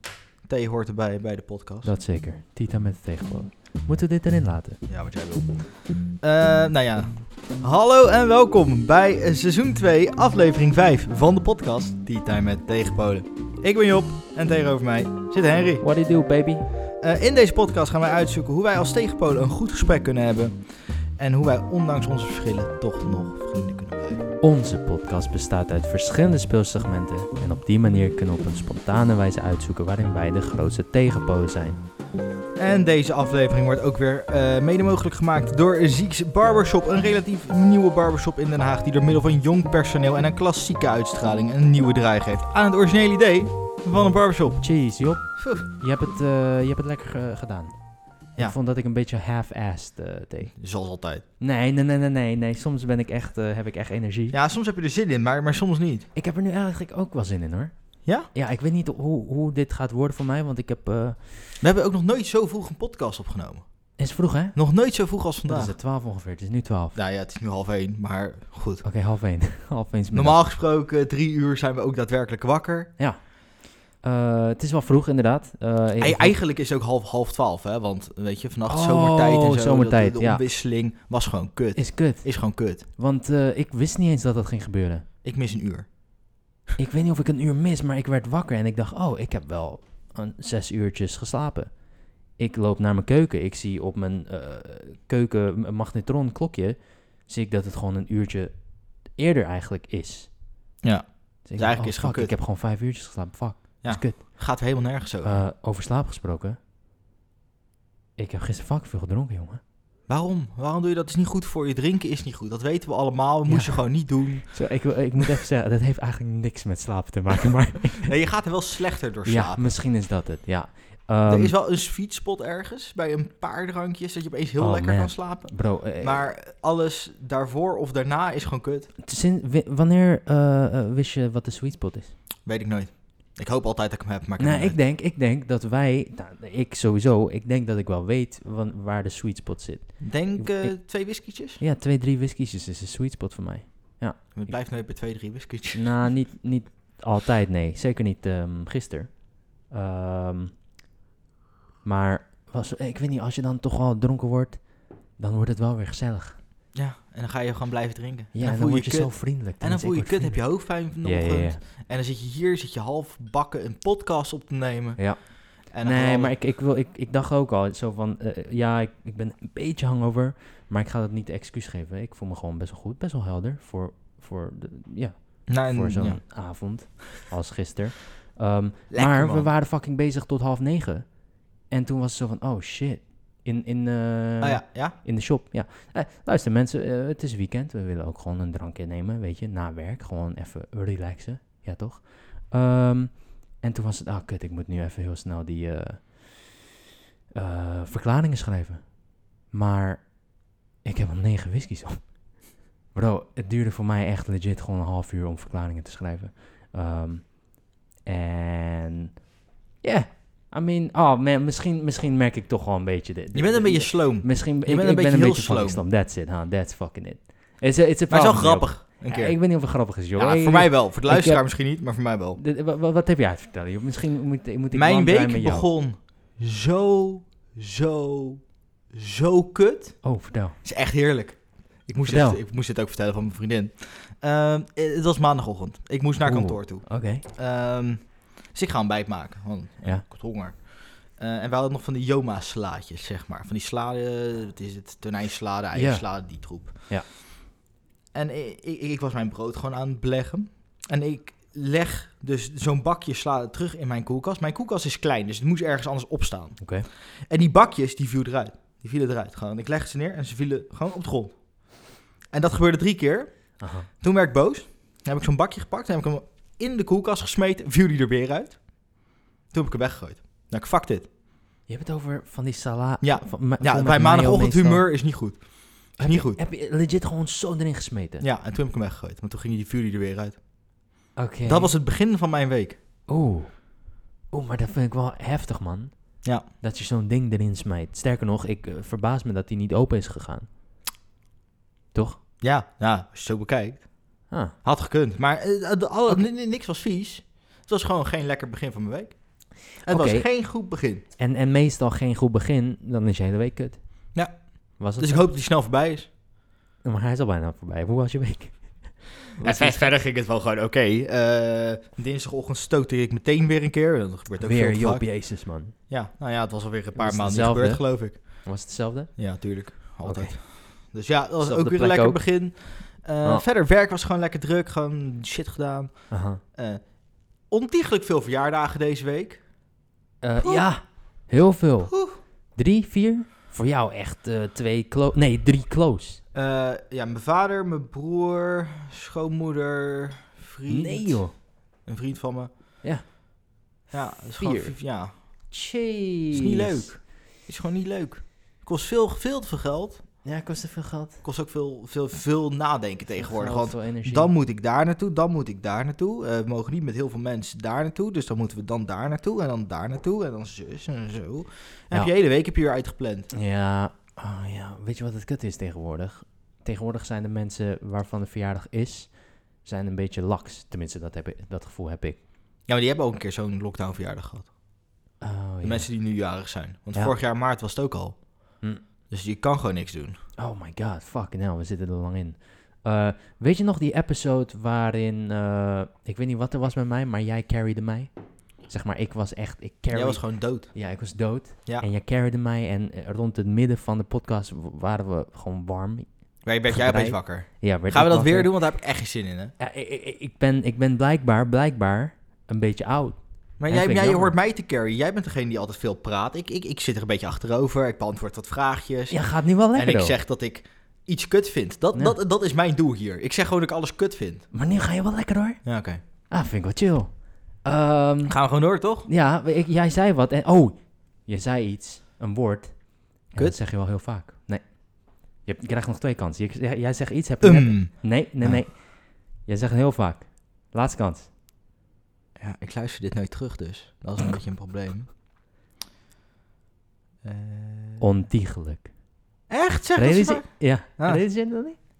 Thee hoort erbij bij de podcast. Dat zeker. Tita met de tegenwoordig. Moeten we dit erin laten? Ja, wat jij wil. Eh, nou ja. Hallo en welkom bij eh, seizoen 2, aflevering 5 van de podcast Tea Time met Tegenpolen. Ik ben Job en tegenover mij zit Henry. What do you do, baby? Eh, in deze podcast gaan wij uitzoeken hoe wij als tegenpolen een goed gesprek kunnen hebben. En hoe wij ondanks onze verschillen toch nog vrienden kunnen blijven. Onze podcast bestaat uit verschillende speelsegmenten. En op die manier kunnen we op een spontane wijze uitzoeken waarin wij de grootste tegenpolen zijn. En deze aflevering wordt ook weer eh, mede mogelijk gemaakt door Zieks Barbershop. Een relatief nieuwe barbershop in Den Haag die door middel van jong personeel en een klassieke uitstraling een nieuwe draai geeft aan het originele idee van een barbershop. Jeez, Job. Phew. Je hebt het, eh, je hebt het lekker eh, gedaan. Ja. Ik vond dat ik een beetje half-assed eh, deed. Zoals altijd. Nee, nee, nee, nee, nee, nee. Soms ben ik echt, eh, heb ik echt energie. Ja, soms heb je er zin in, maar, maar soms niet. Ik heb er nu eigenlijk ook wel zin in, hoor. Ja? Ja, ik weet niet hoe, hoe dit gaat worden voor mij, want ik heb... eh, We hebben ook nog nooit zo vroeg een podcast opgenomen. is vroeg, hè? Nog nooit zo vroeg als Dat vandaag. is het, 12 ongeveer. Het is nu 12. Nou ja, het is nu half één, maar goed. Oké, half één. half één is middag. Normaal gesproken, drie uur zijn we ook daadwerkelijk wakker. Eh, het is wel vroeg, inderdaad. Eh, ik- Ei- Eigenlijk is het ook half, half twaalf, hè? Want weet je, vannacht Oh, zomertijd en zo. zomertijd, de, de ja. omwisseling was gewoon kut. is kut. Is gewoon kut. Want eh, ik wist niet eens dat dat ging gebeuren. Ik mis een uur. Ik weet niet of ik een uur mis, maar ik werd wakker en ik dacht... Oh, ik heb wel een zes uurtjes geslapen. Ik loop naar mijn keuken. Ik zie op mijn eh, keuken m- magnetron klokje... zie ik dat het gewoon een uurtje eerder eigenlijk is. Ja. Dus ik eigenlijk dacht, is het fuck, gewoon kut. ik heb gewoon vijf uurtjes geslapen. Fuck, Ja. dat is kut. Gaat er helemaal nergens over. Eh, over slaap gesproken. Ik heb gisteren fucking veel gedronken, jongen. Waarom? Waarom doe je dat? Het is niet goed voor je. Drinken is niet goed. Dat weten we allemaal. Dat Ja. moest je gewoon niet doen. Zo, ik, wil- ik moet even zeggen, dat heeft eigenlijk niks met slapen te maken, maar... Nee, je gaat er wel slechter door ja, slapen. misschien is dat het, ja. er Ehm, is wel een sweet spot ergens bij een paar drankjes dat je opeens heel Oh, lekker man. kan slapen. Bro, eh, Maar alles daarvoor of daarna is gewoon kut. sin- wi- wanneer eh, eh, wist je wat de sweet spot is? Weet ik nooit. Ik hoop altijd dat ik hem heb, maar ik heb Nou, hem ik denk, ik denk dat wij... Nou, ik sowieso, ik denk dat ik wel weet wan- waar de sweet spot zit. nooit. Denk eh, ik- twee whiskietjes? Ja, twee, drie whiskies is de sweet spot voor mij. Het blijft nooit bij twee, drie whiskietjes. nou, niet, niet altijd, nee. Zeker niet ehm gisteren. Ehm, maar was, ik weet niet, als je dan toch al dronken wordt, dan wordt het wel weer gezellig. Ja, en dan ga je gewoon blijven drinken. Ja, en dan, voel word je, kut. zo vriendelijk. En dan voel je kut, heb je ook. hoofdpijn van de Ja, ja, ochtend. ja. En dan zit je hier, zit je half bakken een podcast op te nemen. Ja. En dan Nee, gewoon- maar ik, ik, wil, ik, ik dacht ook al zo van, eh, ja, ik, ik ben een beetje hangover, maar ik ga dat niet de excuus geven. Ik voel me gewoon best wel goed, best wel helder voor, voor, de, ja, Nou, en- voor zo'n ja. avond als gisteren. Ehm, Lekker, maar we man. waren fucking bezig tot half negen. En toen was het zo van, oh shit, in, in, eh, Ah ja, ja. in de shop, ja. Eh, luister mensen, eh, het is weekend, we willen ook gewoon een drankje nemen, weet je, na werk. Gewoon even relaxen, ja toch? Ehm, en toen was het, ah kut, ik moet nu even heel snel die eh, eh, verklaringen schrijven. Maar ik heb al negen whiskies op. Bro, het duurde voor mij echt legit gewoon een half uur om verklaringen te schrijven. Ehm, En ja, I mean, oh man, misschien, misschien merk ik toch wel een beetje dit. Je bent een beetje sloom. Misschien, ik, bent een ik beetje ben een heel beetje slow. van Islam. That's it, huh? That's fucking it. It's a, it's a Maar het is problem, wel grappig. Een Job. keer. Ik weet niet of het grappig is, joh. ja, Hey, voor mij wel. Voor de ik luisteraar heb- misschien niet, maar voor mij wel. dit- wa- wa- wat, heb jij uit te vertellen, joh? Misschien moet, moet ik Mijn one-time met week jou. begon zo, zo, zo kut. Oh, vertel. Het is echt heerlijk. Ik moest, Vertel. dit, ik moest dit ook vertellen van mijn vriendin. Ehm, eh, het was maandagochtend. Ik moest naar Oeh. kantoor toe. Oké. Ehm, dus ik ga een bijt maken, want Ja. ik had honger. Eh, en we hadden nog van die Joma slaatjes, zeg maar. Van die slade, wat is het? Tonijnslade, eierslade, die troep. Ja. En ik, ik, ik was mijn brood gewoon aan het beleggen. En ik leg dus zo'n bakje sla terug in mijn koelkast. Mijn koelkast is klein, dus het moest ergens anders opstaan. Oké. En die bakjes, die viel eruit. Die vielen eruit gewoon. Ik legde ze neer en ze vielen gewoon op de grond. En dat gebeurde drie keer. Aha. Toen werd ik boos. Toen heb ik zo'n bakje gepakt. Toen heb ik hem in de koelkast gesmeten. Viel die er weer uit. Toen heb ik hem weggegooid. Nou, ik fuck dit. Je hebt het over van die salade. Ja. Ja, bij maandagochtend humeur is niet goed. Is niet goed. Heb je legit gewoon zo erin gesmeten? Ja, en toen heb ik hem weggegooid. Want toen ging die vuur er weer uit. Oké. Dat was het begin van mijn week. Oeh. Oeh, maar dat vind ik wel heftig, man. Ja. Dat je zo'n ding erin smijt. Sterker nog, ik eh, verbaas me dat die niet open is gegaan. Toch? Ja, ja als je het zo bekijkt. Ah, Had gekund. Maar eh, de alle, n- n- niks was vies. Het was gewoon geen lekker begin van mijn week. Het Oké. was geen goed begin. En, en meestal geen goed begin, dan is je hele week kut. Ja. Was het Dus ik zo? hoop dat die snel voorbij is. Maar hij is al bijna voorbij. Hoe was je week? En ver- verder ging het wel gewoon oké. Eh, dinsdagochtend stootte ik meteen weer een keer. Dat gebeurt ook veel Weer te Job vaak. Jezus, man. Ja, nou ja, het was alweer een Was paar het maanden niet hetzelfde? gebeurd, geloof ik. Was het hetzelfde? Ja, tuurlijk. Altijd. Dus ja, dat was Zelfde ook weer een plek lekker ook. begin. Eh, Oh. Verder, werk was gewoon lekker druk. Gewoon shit gedaan. Aha. Eh, ontiegelijk veel verjaardagen deze week. Eh, Poeh. ja, heel veel. Poeh. Drie, vier? Voor jou echt eh, twee close. Nee, drie close. Eh, ja, mijn vader, mijn broer, schoonmoeder, vriend. Nee, joh. Een vriend van me. Ja. Ja, het is gewoon Vier. vier- ja. Jeez. is niet leuk. is gewoon niet leuk. kost veel, veel te veel geld. Ja, kost te veel geld. kost ook veel, veel, veel nadenken tegenwoordig. Geld, Want veel energie. Dan moet ik daar naartoe, dan moet ik daar naartoe. Eh, we mogen niet met heel veel mensen daar naartoe. Dus dan moeten we dan daar naartoe en dan daar naartoe en dan zus en zo. En Ja. heb je hele week heb je weer uitgepland. Ja, oh ja, weet je wat het kut is tegenwoordig? Tegenwoordig zijn de mensen waarvan de verjaardag is, zijn een beetje laks. Tenminste, dat, heb ik, dat gevoel heb ik. Ja, maar die hebben ook een keer zo'n lockdown verjaardag gehad. Oh, De ja. mensen die nu jarig zijn. Want Ja. vorig jaar maart was het ook al. Hm. Dus je kan gewoon niks doen. oh my god, fucking hell, we zitten er lang in. Eh, weet je nog die episode waarin, eh, ik weet niet wat er was met mij, maar jij carryde mij? Zeg maar, ik was echt, ik carry... Jij was gewoon dood. Ja, ik was dood. Ja. En jij carryde mij en eh, rond het midden van de podcast w- waren we gewoon warm. Maar je werd jij Gedraaid. opeens wakker. Ja, werd Gaan we ik dat weer wakker. doen? Want daar heb ik echt geen zin in, hè? Ja, ik, ik- ik, ben, ik ben blijkbaar, blijkbaar een beetje oud. Maar Ja, jij, ik vind het jij jammer. hoort mij te carry. Jij bent degene die altijd veel praat. Ik, ik, ik zit er een beetje achterover. Ik beantwoord wat vraagjes. Ja, gaat nu wel lekker en ik though. zeg dat ik iets kut vind. Dat, Ja. dat, dat is mijn doel hier. Ik zeg gewoon dat ik alles kut vind. Maar nu ga je wel lekker hoor. Ja, oké. Ah, vind ik wel chill. Ehm, Gaan we gewoon door, toch? ja, we- ik, jij zei wat. En, oh, je zei iets. Een woord. En Kut. dat zeg je wel heel vaak. Nee. Je, hebt- je krijgt nog twee kansen. Je- jij- jij zegt iets, heb je net- Um. Nee, nee, Ah. nee. Jij zegt heel vaak. Laatste kans. Ja, ik luister dit nooit terug, dus. Dat is een beetje een probleem. Eh, Ontiegelijk. Echt? Zeg dat ze Realiseer maar. ja. Ah. Realiseer je dat niet?